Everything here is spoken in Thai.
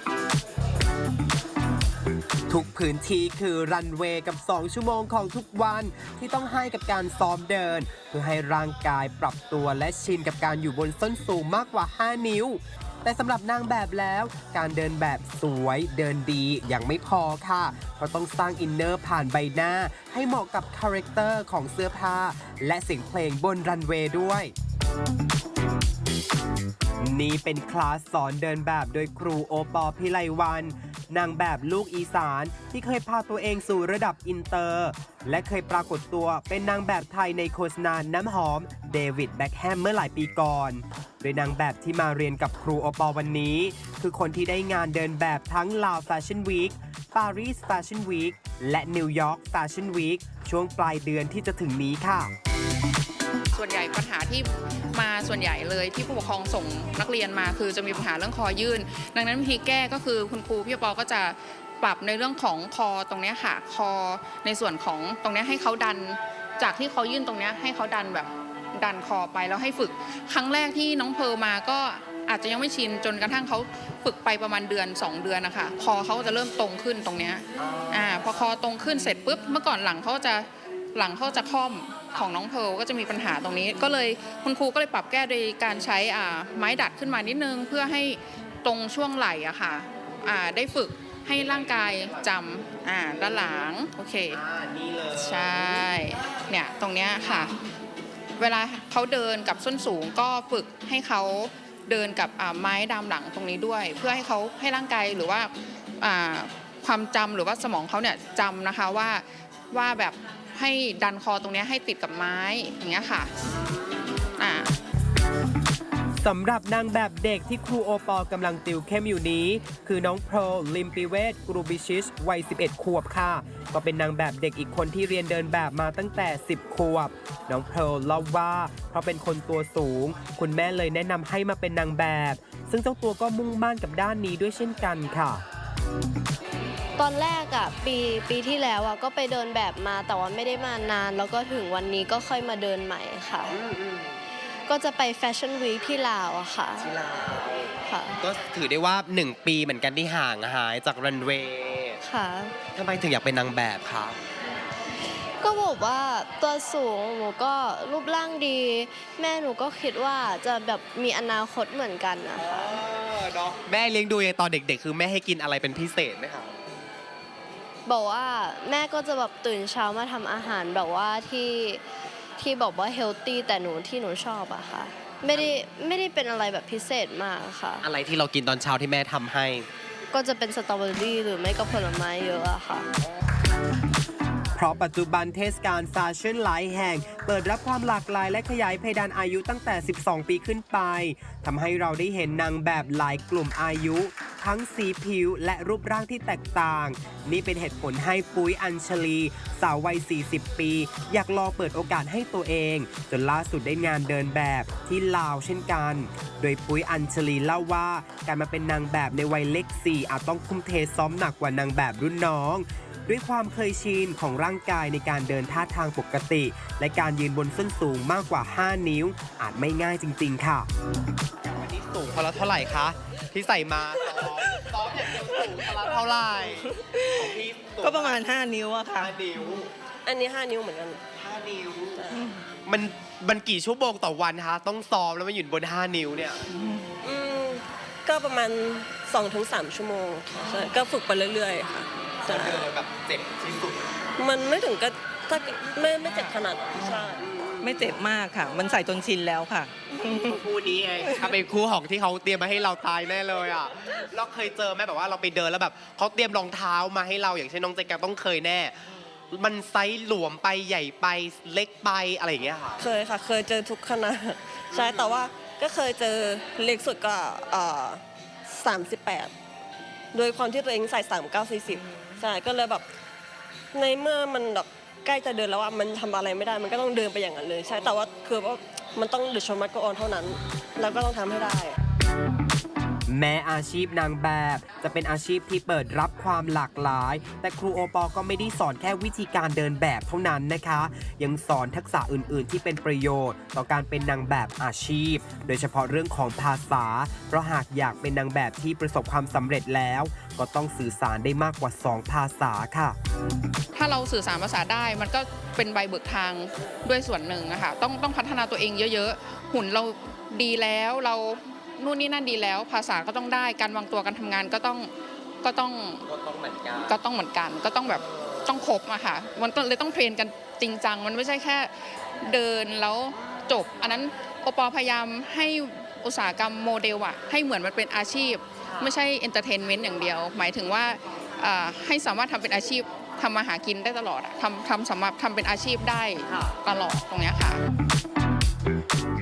ทุกพื้นที่คือรันเวย์กับ 2 ชั่วโมงของทุกวันที่ต้องให้กับการซ้อมเดิน เพื่อให้ร่างกายปรับตัวและชินกับการอยู่บนส้นสูงมากกว่า 5 นิ้ว แต่สำหรับนางแบบแล้ว การเดินแบบสวยเดินดียังไม่พอค่ะ เพราะต้องสร้างอินเนอร์ผ่านใบหน้า ให้เหมาะกับคาแรคเตอร์ของเสื้อผ้า และเสียงเพลงบนรันเวย์ด้วยนี่เป็นคลาสสอนเดินแบบโดยครูโอปอพิไลวัน นางแบบลูกอีสานที่เคยพาตัวเองสู่ระดับอินเตอร์ และเคยปรากฏตัวเป็นนางแบบไทยในโฆษณาน้ำหอมเดวิดแบ็คแฮมเมื่อหลายปีก่อน โดยนางแบบที่มาเรียนกับครูโอปอวันนี้ คือคนที่ได้งานเดินแบบทั้งลาวแฟชั่นวีคปารีสแฟชั่นวีคและนิวยอร์กแฟชั่นวีคช่วงปลายเดือนที่จะถึงนี้ค่ะ ส่วนใหญ่ปัญหาที่มาส่วนใหญ่เลยที่ผู้ปกครองส่งนักเรียนมา คือจะมีปัญหาเรื่องคอยื่น ดังนั้นวิธีแก้ก็คือคุณครูพี่ปอก็จะปรับในเรื่องของคอตรงนี้ค่ะคอในส่วนของตรงนี้ให้เขาดัน จากที่เขายื่นตรงนี้ให้เขาดันแบบดันคอไปแล้วให้ฝึก ครั้งแรกที่น้องเพร์ลมาก็อาจจะยังไม่ชินจนกระทั่งเขาฝึกไปประมาณเดือน 2 เดือนนะคะคอเขาจะเริ่มตรงขึ้นตรงเนี้ยอ่าพอคอตรงขึ้นเสร็จปุ๊บเมื่อก่อนหลังเขาจะ หลังเขาจะค่อมของน้องเพลก็จะมีปัญหาตรงนี้ ก็เลยคุณครูก็เลยปรับแก้โดยการใช้ไม้ดัดขึ้นมานิดนึง เพื่อให้ตรงช่วงไหล่อะค่ะได้ฝึกให้ร่างกายจำอ่าด้านหลังโอเคนี่เลยใช่เนี่ยตรงเนี้ยค่ะ เวลาเขาเดินกับส้นสูงก็ฝึกให้เขาเดินกับไม้ดามหลังตรงนี้ด้วย เพื่อให้เขาให้ร่างกายหรือว่าอ่าความจำหรือว่าสมองเขาเนี่ยจำนะคะว่าว่าแบบ ให้ดันคอตรงนี้ให้ติดกับไม้อย่างเงี้ยค่ะอ่าสำหรับนางแบบเด็กที่ครูโอปอลกำลังติวเข้มอยู่นี้ คือน้องโพรลิมปิเวตกรูบิชิชวัย 11 ขวบค่ะ ก็เป็นนางแบบเด็กอีกคนที่เรียนเดินแบบมาตั้งแต่ 10 ขวบ น้องโพรเล่าว่า เพราะเป็นคนตัวสูง คุณแม่เลยแนะนำให้มาเป็นนางแบบ ซึ่งเจ้าตัวก็มุ่งมั่นกับด้านนี้ด้วยเช่นกันค่ะ ตอนแรกอะปีปีที่แล้วอะก็ไปเดินแบบมาแต่ว่าไม่ได้มานาน แล้วก็ถึงวันนี้ก็ค่อยมาเดินใหม่ค่ะก็จะไปแฟชั่นวีคที่ลาวอะค่ะที่ลาวค่ะก็ถือได้ว่า 1 ปีเหมือนกันที่ห่างหายจากรันเวย์ค่ะ ทำไมถึงอยากเป็นนางแบบคะก็บอกว่าตัวสูงหนูก็รูปร่างดี แม่หนูก็คิดว่าจะแบบมีอนาคตเหมือนกันนะคะแม่เลี้ยงดูยังตอนเด็ก ๆ คือแม่ให้กินอะไรเป็นพิเศษไหมคะ บอกว่าแม่ก็จะแบบตื่นเช้ามาทำอาหารแบบว่าที่ที่บอกว่าเฮลตี้แต่หนูที่หนูชอบอะค่ะ ไม่ได้ไม่ได้เป็นอะไรแบบพิเศษมากค่ะ อะไรที่เรากินตอนเช้าที่แม่ทำให้ ก็จะเป็นสตรอเบอรี่หรือไม่ก็ผลไม้เยอะอะค่ะ เพราะปัจจุบันเทศกาลแฟชั่นหลายแห่ง เปิดรับความหลากหลายและขยายเพดานอายุตั้งแต่ 12 ปีขึ้นไปทำให้เราได้เห็นนางแบบหลายกลุ่มอายุ ทั้งสีผิวและรูปร่างที่แตกต่าง นี่เป็นเหตุผลให้ปุ้ยอัญชลี สาววัย 40 ปี อยากลองเปิดโอกาสให้ตัวเอง จนล่าสุดได้งานเดินแบบที่ลาวเช่นกัน โดยปุ้ยอัญชลีเล่าว่าการมาเป็นนางแบบในวัยเล็กสี่อาจต้องทุ่มเทซ้อมหนักกว่านางแบบรุ่นน้องด้วยความเคยชินของร่างกายในการเดินท่าทางปกติ และการยืนบนส้นสูงมากกว่า 5 นิ้ว อาจไม่ง่ายจริง ๆ ค่ะ สูงคนละเท่าไหร่คะที่ใส่มาซ้อมซ้อมอย่างเดียวสูงคนละเท่าไหร่ของพี่สูงก็ประมาณ 5 นิ้วอะค่ะ ห้านิ้วอันนี้ 5 นิ้วเหมือนกัน ห้านิ้วมันมันกี่ชั่วโมงต่อวันคะต้องซ้อมแล้วมาอยู่บน5นิ้วเนี่ย อืมก็ประมาณ 2-3 ชั่วโมงค่ะใช่ก็ฝึกไปเรื่อยๆค่ะใช่เดินแบบเจ็บที่สุด มันไม่ถึงกับถ้าไม่ไม่เจ็บขนาดนั้นใช่ ไม่เจ็บมากค่ะ มันใส่จนชินแล้วค่ะ คู่นี้เองถ้าเป็นคู่ของที่เขาเตรียมมาให้เราตายแน่เลยอะเราเคยเจอไหมแบบว่าเราไปเดินแล้วแบบเขาเตรียมรองเท้ามาให้เราอย่างเช่นน้องเจแกต้องเคยแน่ มันไซส์หลวมไปใหญ่ไปเล็กไปอะไรอย่างเงี้ยค่ะ เคยค่ะ เคยเจอทุกขนาดใช่แต่ว่าก็เคยเจอเล็กสุดก็เอ่อสามสิบแปดโดยความที่ตัวเองใส่สามเก้าสี่สิบใช่ก็เลยแบบในเมื่อมันแบบ ใกล้จะเดินแล้วอะมันทำอะไรไม่ได้ มันก็ต้องเดินไปอย่างนั้นเลย ใช่แต่ว่าคือว่ามันต้องดิชมัดก็ออนเท่านั้น แล้วก็ต้องทำให้ได้ แม้อาชีพนางแบบ จะเป็นอาชีพที่เปิดรับความหลากหลาย แต่ครูโอปอก็ไม่ได้สอนแค่วิธีการเดินแบบเท่านั้นนะคะ ยังสอนทักษะอื่น ๆ ที่เป็นประโยชน์ ต่อการเป็นนางแบบอาชีพ โดยเฉพาะเรื่องของภาษา เพราะหากอยากเป็นนางแบบที่ประสบความสำเร็จแล้ว ก็ต้องสื่อสารได้มากกว่า 2 ภาษาค่ะ ถ้าเราสื่อสารภาษาได้มันก็เป็นใบเบิกทางด้วยส่วนหนึ่งอะคะต้องต้องพัฒนาตัวเองเยอะ ๆ หุ่นเราดีแล้วเรา นู่นนี่นั่นดีแล้ว ภาษาก็ต้องได้การวางตัวการทำงานก็ต้องก็ต้องก็ต้องเหมือนกันก็ต้องเหมือนกัน ก็ต้องแบบต้องครบอะค่ะ มันต้องเลยต้องเทรนกันจริงจัง มันไม่ใช่แค่เดินแล้วจบ อันนั้นโอปอพยายามให้อุตสาหกรรมโมเดลอะให้เหมือนมันเป็นอาชีพ ไม่ใช่เอนเตอร์เทนเมนต์อย่างเดียว หมายถึงว่าอ่าให้สามารถทำเป็นอาชีพทำมาหากินได้ตลอดอะทำทำสามารถทำเป็นอาชีพได้ค่ะตลอดตรงเนี้ยค่ะ